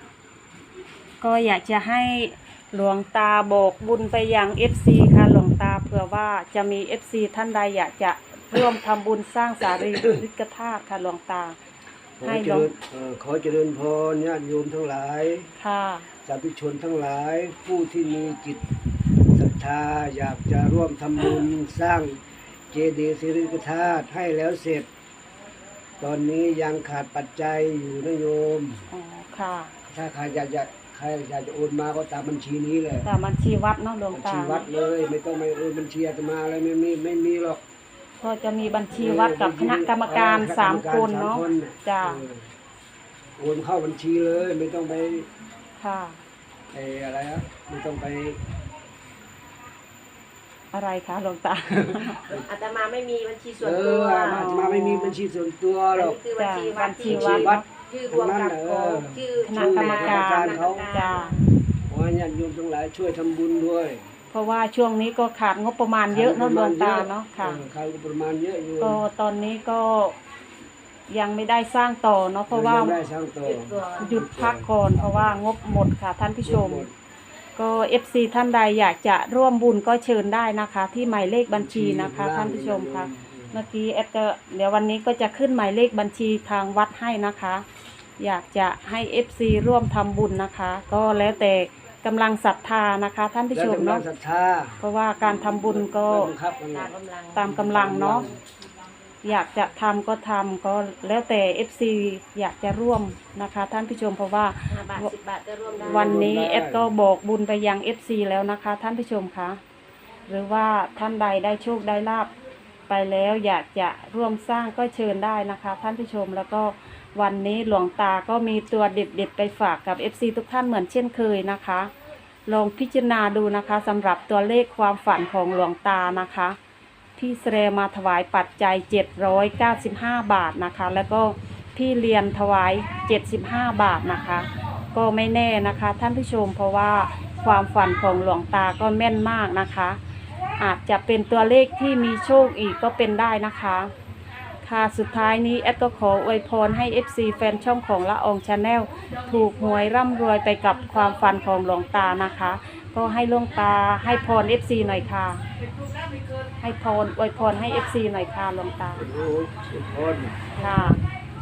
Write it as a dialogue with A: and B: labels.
A: ก็อยากจะให้หลวงตาบอกบุญไปยัง FC ค่ะหลวงตาเผื่อว่าจะมี FC ท่านใดอยากจะร่วมทำบุญสร้างสารีริกธาตุค่ะหลวงตา
B: อ
A: ให้
B: เจ
A: หลวง
B: ริญเอ่อขอเจริญพรญาติโยมทั้งหลาย
A: ค่ะ
B: สาธุชนทั้งหลายผู้ที่มีจิตศรัทธาอยากจะร่วมทำบุญสร้างเจดีย์ศิริกธาตุให้แล้วเสร็จ ตอนนี้ยังขาดปัจจัยอยู่นะโยม
A: อ๋อ ค่ะ
B: ถ้าใครอยากจะใครอยากจะโอนมาก็ตามบัญชีนี้เลย
A: แต่บัญชีวัดเนาะหลวง
B: บัญ
A: ตา
B: ชีวัดเลย ไม่ต้องไปโอนบัญชีอาตมาอะไรไม่มีไม่มีหรอก
A: ก็จะมีบัญชีวัดกับคณะกรรมการ
B: เออ
A: สาม
B: ณะ
A: ค
B: กรร
A: น
B: มกร
A: เนาะ
B: สมค
A: จ้า
B: เออโอนเข้าบัญชีเลยไม่ต้องไป
A: ค่ะ
B: ไอ้อะไรอะไม่ต้องไป
A: อะไรคะหลวงตา
C: อาตมาไม่มีบัญชีส่วน
B: เอ
C: ตั
B: อ
C: ว
B: อาตมาไม่มีบัญชีส่วนตัวหรอก
C: คือบัญชีวัด
A: จ้ะ
C: ที่
A: บัญชีวัด
B: วัด
C: ชื่อรวมกับของชื่อ
A: คณะกรรมการ
B: เขา
A: จ้า
B: ขอให้ญาติโยมทั้งหลายช่วยทำบุญด้วย
A: เพราะว่าช่วงนี้ก็ขาดงบประมาณเยอะเนอะหลวงตาเนาะค่ะ
B: เออขาดงบประมาณเยอะอยู่
A: ก็ตอนนี้ก็ยังไม่ได้สร้างต่อเนาะเพราะว่า
B: ยังได้สร้างต่อ
C: หยุดตัว
A: หยุดพักก่อนเพราะว่างบหมดค่ะท่านผู้ชม
B: หด
A: ก็ FC ท่านใดอยากจะร่วมบุญก็เชิญได้นะคะ ที่หมายเลขบัญชีนะคะ ท่านผู้ชมค่ะเมื่อกี้แอดก็เดี๋ยววันนี้ก็จะขึ้นหมายเลขบัญชีทางวัดให้นะคะ อยากจะให้ FC ร่วมทำบุญนะคะ ก็แล้วแต่ กำลังศรัทธานะคะ ท่านผู้
B: แล้ว
A: ชม
B: กำลัง
A: เนาะ
B: ศรัทธา
A: เพราะว่าการทำบุญก็
B: บังคับกัน
C: ตา
B: นะ
C: มกำลัง
A: ตามกำลังเนาะอยากจะทำก็ทำก็แล้วแต่ FC อยากจะร่วมนะคะ ท่านผู้ชมเพราะว่า
C: ห้าบาทสิบบาทก็ร่วมได้
A: วันนี้เอดก็บอกบุญไปยัง FC แล้วนะคะ ท่านผู้ชมคะหรือว่าท่านใดได้โชคได้ลาบไปแล้ว อยากจะร่วมสร้างก็เชิญได้นะคะ ท่านผู้ชมแล้วก็ วันนี้หลวงตาก็มีตัวเด็ดๆไปฝากกับ FC ทุกท่านเหมือนเช่นเคยนะคะ ลองพิจารณาดูนะคะสำหรับตัวเลขความฝันของหลวงตานะคะ พี่เสรมาถวายปัจจัย 795 บาทนะคะ แล้วก็พี่เรียนถวาย 75 บาทนะคะ ก็ไม่แน่นะคะท่านผู้ชมเพราะว่าความฝันของหลวงตาก็แม่นมากนะคะ อาจจะเป็นตัวเลขที่มีโชคอีกก็เป็นได้นะคะ ค่ะสุดท้ายนี้แอดก็ขออวยพรให้ FC แฟนช่องของละอองชาแนลถูกหวยร่ำรวยไปกับความฝันของหลวงตานะคะ ก็ให้หลวงตาให้พร FC หน่อยค่ะ ให้พรอวยพรให้ FC หน่อยค่ะหลวงตา
B: โอ้สุขคน
A: ค่ะ